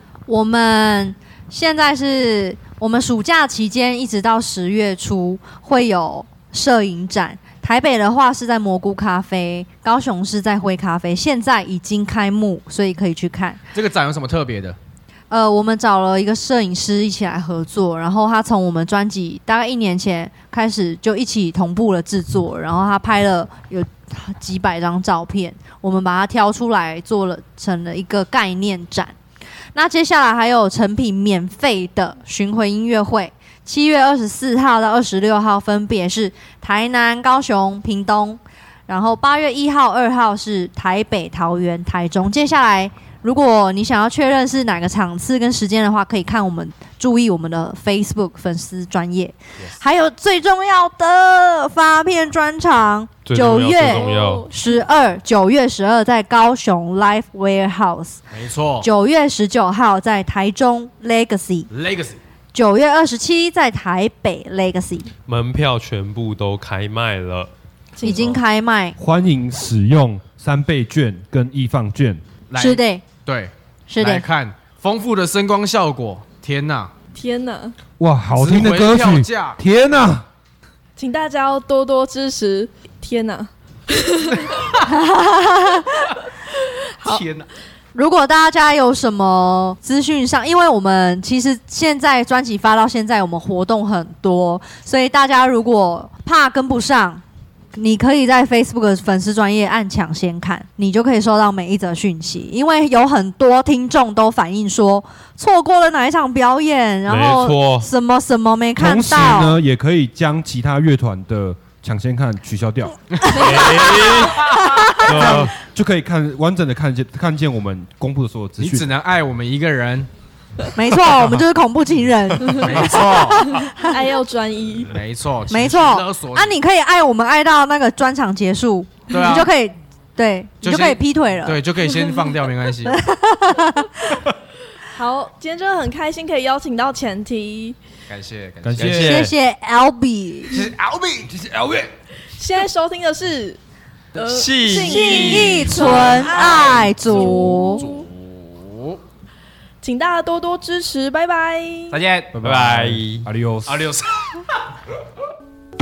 我们现在是我们暑假期间一直到十月初会有摄影展。台北的话是在蘑菇咖啡，高雄是在灰咖啡，现在已经开幕，所以可以去看。这个展有什么特别的？呃，我们找了一个摄影师一起来合作，然后他从我们专辑大概一年前开始就一起同步了制作，然后他拍了有几百张照片，我们把它挑出来做了成了一个概念展。那接下来还有成品免费的巡回音乐会，七月二十四号到二十六号分别是台南、高雄、屏东，然后八月一号、二号是台北、桃园、台中。接下来如果你想要确认是哪个场次跟时间的话，可以看我们注意我们的 Facebook 粉丝专业 Yes 还有最重要的发片专场，最九重要最重月要，十二，九月十二在高雄 Live Warehouse，没错九月十九号在台中 Legacy， ，Legacy，九月二十七在台北 Legacy 门票全部都开卖了，已经开卖，欢迎使用三倍券跟易放券，来是，的，对，是来的，看丰富的声光效果，天哪，天呐，哇，好听的值回歌票曲，价，天哪！请大家要多多支持。天呐，好天哪，如果大家有什么资讯上，因为我们其实现在专辑发到现在，我们活动很多，所以大家如果怕跟不上，你可以在 Facebook 的粉丝专业按抢先看，你就可以收到每一则讯息。因为有很多听众都反映说错过了哪一场表演，然没后 错，什么什么没看同时到，呢，也可以将其他乐团的抢先看取消掉，哎呃就可以看完整的看见看见我们公布的所有资你只讯。能爱我们一个人，没错，我们就是恐怖情 人。没错，爱要专一。 没错，没情错绪勒索啊，你可以爱我们爱到那个专场结束，对啊你就可以对，你就就可以先劈腿了。对就可以先放掉，没 关系。好，今天真的很开心可以邀请到前提。感谢感感谢，谢谢谢 L B 谢谢 L B，谢谢 L B，现在收听的是呃 信信信义纯爱组。主，请大家多多支持，拜拜。再见，拜拜拜阿里欧斯阿。六四。